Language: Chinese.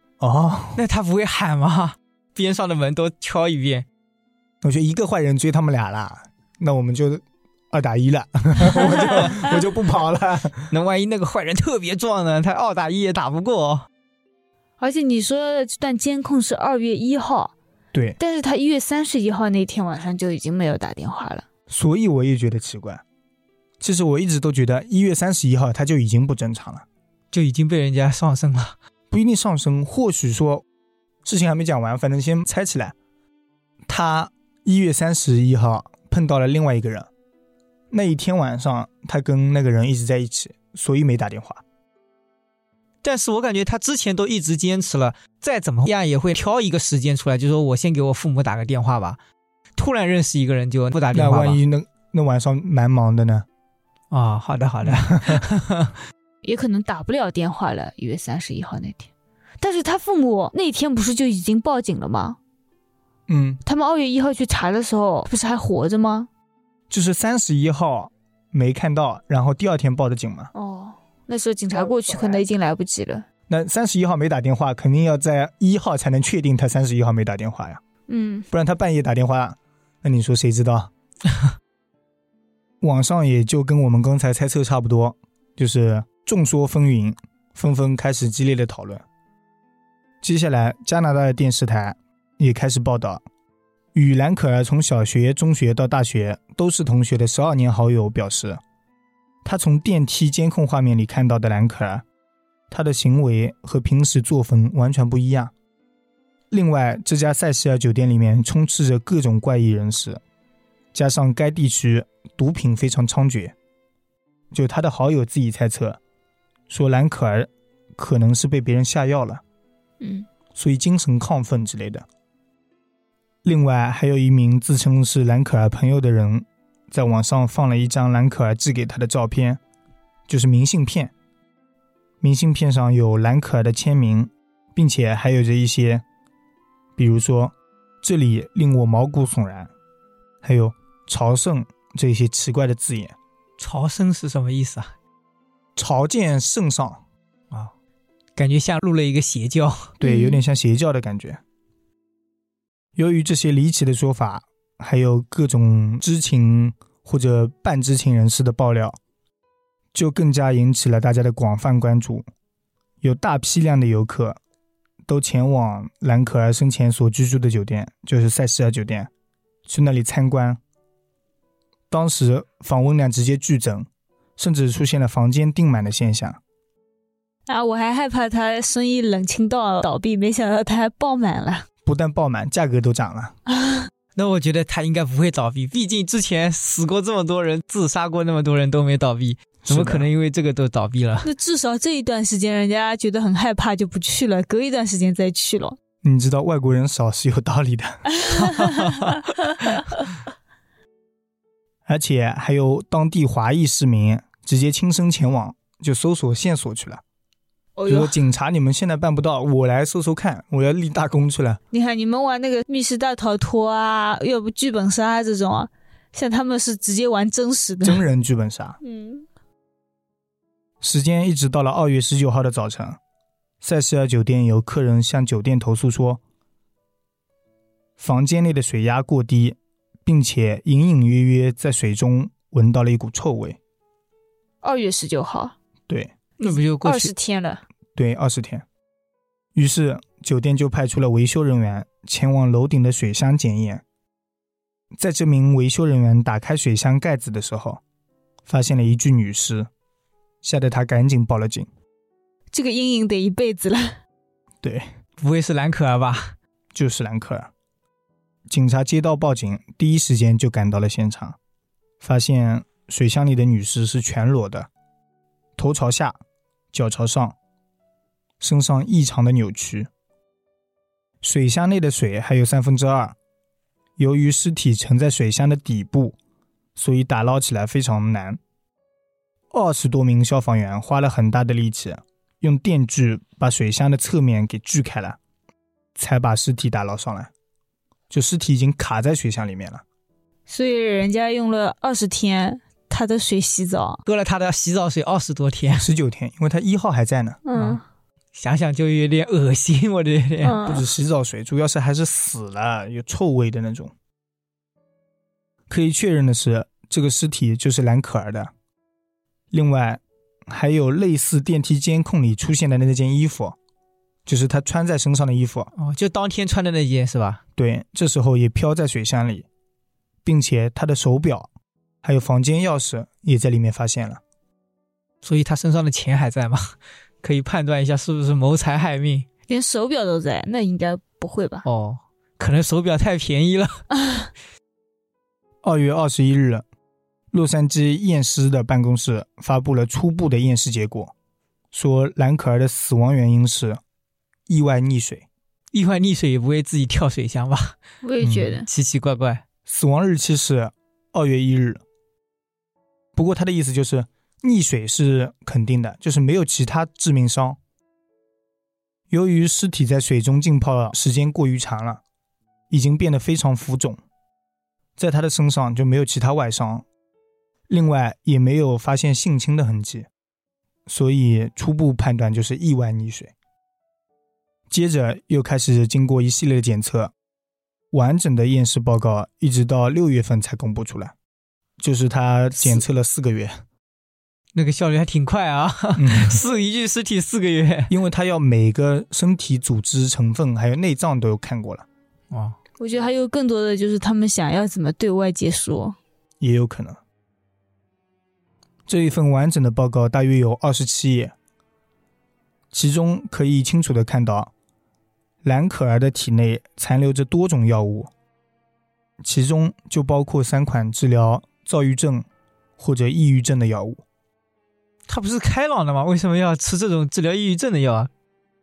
哦，那他不会喊吗？ 边上的门都敲一遍，我觉得一个坏人追他们俩了，那我们就二打一了， 我就我就不跑了。那万一那个坏人特别壮呢？他二打一也打不过。哦而且你说的这段监控是二月一号， 对，但是他一月三十一号那天晚上就已经没有打电话了。所以我也觉得奇怪。其实我一直都觉得一月三十一号他就已经不正常了，就已经被人家上身了。不一定上升，或许说事情还没讲完，反正先猜起来。他一月三十一号碰到了另外一个人，那一天晚上他跟那个人一直在一起，所以没打电话。但是我感觉他之前都一直坚持了，再怎么样也会挑一个时间出来，就说我先给我父母打个电话吧。突然认识一个人就不打电那话吧万一那那晚上蛮忙的呢？啊、好的好的，也可能打不了电话了。一月三十一号那天，但是他父母那天不是就已经报警了吗？嗯，他们二月一号去查的时候，不是还活着吗？就是三十一号没看到，然后第二天报的警嘛。哦，那时候警察过去可能已经来不及了。那三十一号没打电话，肯定要在一号才能确定他三十一号没打电话呀，嗯，不然他半夜打电话，那你说谁知道？网上也就跟我们刚才猜测差不多，就是众说纷纭，纷纷开始激烈的讨论。接下来，加拿大的电视台也开始报道，与兰可儿从小学、中学到大学都是同学的十二年好友表示，他从电梯监控画面里看到的兰可儿，她的行为和平时作风完全不一样。另外，这家塞西尔酒店里面充斥着各种怪异人士，加上该地区毒品非常猖獗，就他的好友自己猜测，说兰可儿可能是被别人下药了。嗯，所以精神亢奋之类的。另外，还有一名自称是兰可儿朋友的人，在网上放了一张兰可儿寄给他的照片，就是明信片。明信片上有兰可儿的签名，并且还有着一些，比如说“这里令我毛骨悚然”，还有“朝圣”这些奇怪的字眼。朝圣是什么意思啊？朝见圣上，啊，感觉像入了一个邪教。 对，嗯有点像邪教的感觉。由于这些离奇的说法，还有各种知情或者半知情人士的爆料，就更加引起了大家的广泛关注。有大批量的游客都前往兰可儿生前所居住的酒店，就是塞西尔酒店，去那里参观。当时访问量直接剧增，甚至出现了房间订满的现象。啊，我还害怕他生意冷清到倒闭，没想到他还爆满了。不但爆满，价格都涨了。那我觉得他应该不会倒闭，毕竟之前死过这么多人，自杀过那么多人都没倒闭，怎么是的可能因为这个都倒闭了？那至少这一段时间，人家觉得很害怕就不去了，隔一段时间再去了。你知道外国人少是有道理的， 而且还有当地华裔市民直接亲身前往就搜索线索去了，哦就说，警察你们现在办不到，我来搜搜看，我要立大功去 了。你看你们玩那个密室大逃脱啊，要不剧本杀、这种啊，像他们是直接玩真实的。真人剧本杀，嗯，时间一直到了二月十九号的早晨，塞西尔酒店有客人向酒店投诉说，房间内的水压过低，并且隐隐约约在水中闻到了一股臭味。二月十九号，对那不就过二十去？天了。对，二十天。于是酒店就派出了维修人员前往楼顶的水箱检验。在这名维修人员打开水箱盖子的时候，发现了一具女尸，吓得他赶紧报了警。这个阴影得一辈子了。对，不会是兰可儿吧？就是兰克尔。警察接到报警，第一时间就赶到了现场，发现水箱里的女尸是全裸的，头朝下，脚朝上，身上异常的扭曲。水箱内的水还有三分之二，由于尸体沉在水箱的底部，所以打捞起来非常难。二十多名消防员花了很大的力气，用电锯把水箱的侧面给锯开了。才把尸体打捞上来，就尸体已经卡在水箱里面了。所以人家用了二十天，他的水洗澡。喝了他的洗澡水二十多天，十九天，因为他一号还在呢，嗯想想就有点恶心，我这有点。不嗯止洗澡水，主要是还是死了，有臭味的那种。可以确认的是，这个尸体就是兰可儿的。另外，还有类似电梯监控里出现的那件衣服，就是她穿在身上的衣服。哦，就当天穿的那件是吧？对，这时候也飘在水箱里，并且她的手表还有房间钥匙也在里面发现了。所以他身上的钱还在吗？ 可以判断一下是不是谋财害命连手表都在，那应该不会吧？哦，可能手表太便宜了。 二月二十一日，洛杉矶验尸的办公室发布了初步的验尸结果，说兰可儿的死亡原因是意外溺水，意外溺水也不会自己跳水箱吧？我也觉得嗯， 奇奇怪怪。死亡日期是二月一日。不过他的意思就是溺水是肯定的，就是没有其他致命伤。由于尸体在水中浸泡了时间过于长了，已经变得非常浮肿，在他的身上就没有其他外伤，另外也没有发现性侵的痕迹，所以初步判断就是意外溺水。接着又开始经过一系列的检测，完整的验尸报告一直到六月份才公布出来，就是他检测了四个月， 那个效率还挺快啊， 嗯四一具尸体四个月。因为他要每个身体组织成分还有内脏都有看过了，哦，我觉得还有更多的就是他们想要怎么对外界说。也有可能。这一份完整的报告大约有二十七页，其中可以清楚的看到，兰可儿的体内残留着多种药物，其中就包括三款治疗躁郁症或者抑郁症的药物。他不是开朗的吗？为什么要吃这种治疗抑郁症的药啊？